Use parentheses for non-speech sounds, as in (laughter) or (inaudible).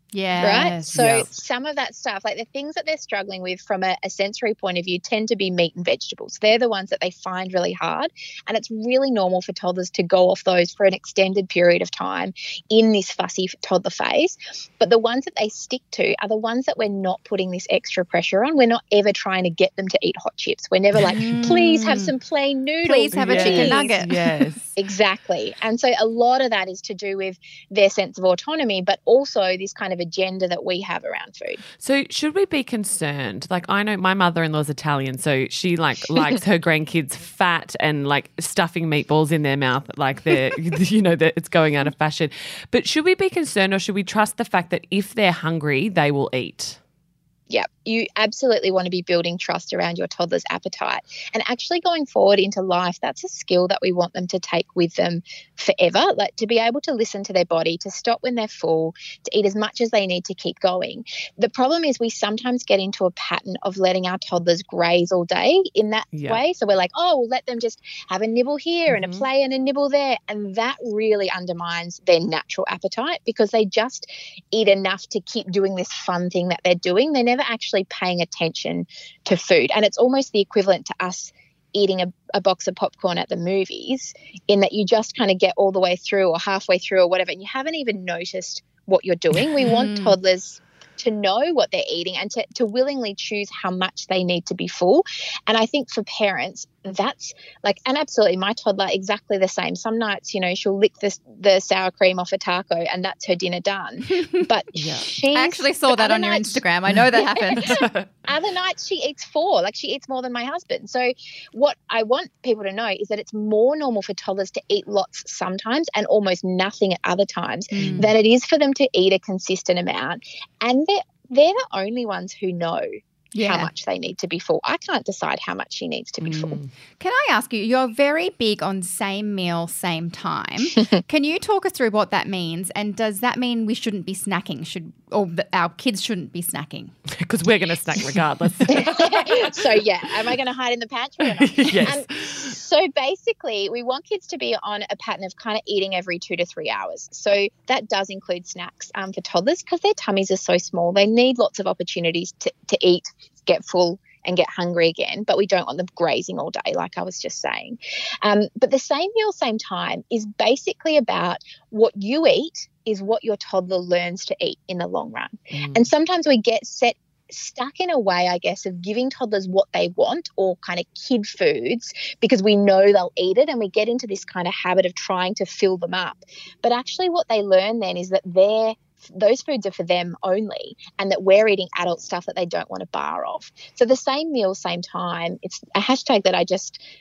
Yeah. Right. So some of that stuff, like the things that they're struggling with from a, a, sensory point of view, tend to be meat and vegetables. They're the ones that they find really hard. And it's really normal for toddlers to go off those for an extended period of time in this fussy toddler phase. But the ones that they stick to are the ones that we're not putting this extra pressure on. We're not ever trying to get them to eat hot chips. We're never like, please have some mm. plain noodles. Please have yes. a chicken nugget. (laughs) Yes. exactly. And so a lot of that is to do with their sense of autonomy, but also this kind of of agenda that we have around food. So should we be concerned? Like I know my mother-in-law's Italian, so she like likes her (laughs) grandkids fat and like stuffing meatballs in their mouth like they're (laughs) (laughs) you know that it's going out of fashion. But should we be concerned or should we trust the fact that if they're hungry, they will eat? Yeah, you absolutely want to be building trust around your toddler's appetite. And actually going forward into life, that's a skill that we want them to take with them forever. Like to be able to listen to their body, to stop when they're full, to eat as much as they need to keep going. The problem is we sometimes get into a pattern of letting our toddlers graze all day in that yeah. way. So we're like, oh, we'll let them just have a nibble here mm-hmm. and a mm-hmm. play and a nibble there. And that really undermines their natural appetite because they just eat enough to keep doing this fun thing that they're doing. They never actually paying attention to food. And it's almost the equivalent to us eating a, a box of popcorn at the movies, in that you just kind of get all the way through or halfway through or whatever, and you haven't even noticed what you're doing. We want mm. toddlers to know what they're eating and to, to willingly choose how much they need to be full. And I think for parents, that's like, and absolutely, my toddler exactly the same. Some nights, you know, she'll lick the, the sour cream off a taco and that's her dinner done. (laughs) But Yeah. she I actually saw that on your Instagram. I know that happened. (laughs) other nights she eats four like she eats more than my husband so what i want people to know is that it's more normal for toddlers to eat lots sometimes and almost nothing at other times Mm. than it is for them to eat a consistent amount and they're the only ones who know Yeah. how much they need to be full i can't decide how much she needs to be full Mm. Can I ask you, you're very big on same meal, same time. (laughs) Can you talk us through what that means? And does that mean we shouldn't be snacking? Should or our kids shouldn't be snacking? (laughs) Because we're going to snack regardless. (laughs) so yeah am i going to hide in the pantry or not yes. Um, so basically, we want kids to be on a pattern of kind of eating every two to three hours. So that does include snacks um, for toddlers because their tummies are so small. They need lots of opportunities to, to eat, get full, and get hungry again. But we don't want them grazing all day, like I was just saying. Um, but the same meal, same time is basically about what you eat is what your toddler learns to eat in the long run. Mm. And sometimes we get set stuck in a way, I guess, of giving toddlers what they want or kind of kid foods because we know they'll eat it and we get into this kind of habit of trying to fill them up. But actually what they learn then is that they're those foods are for them only and that we're eating adult stuff that they don't want to bar off. So the same meal, same time, it's a hashtag that I just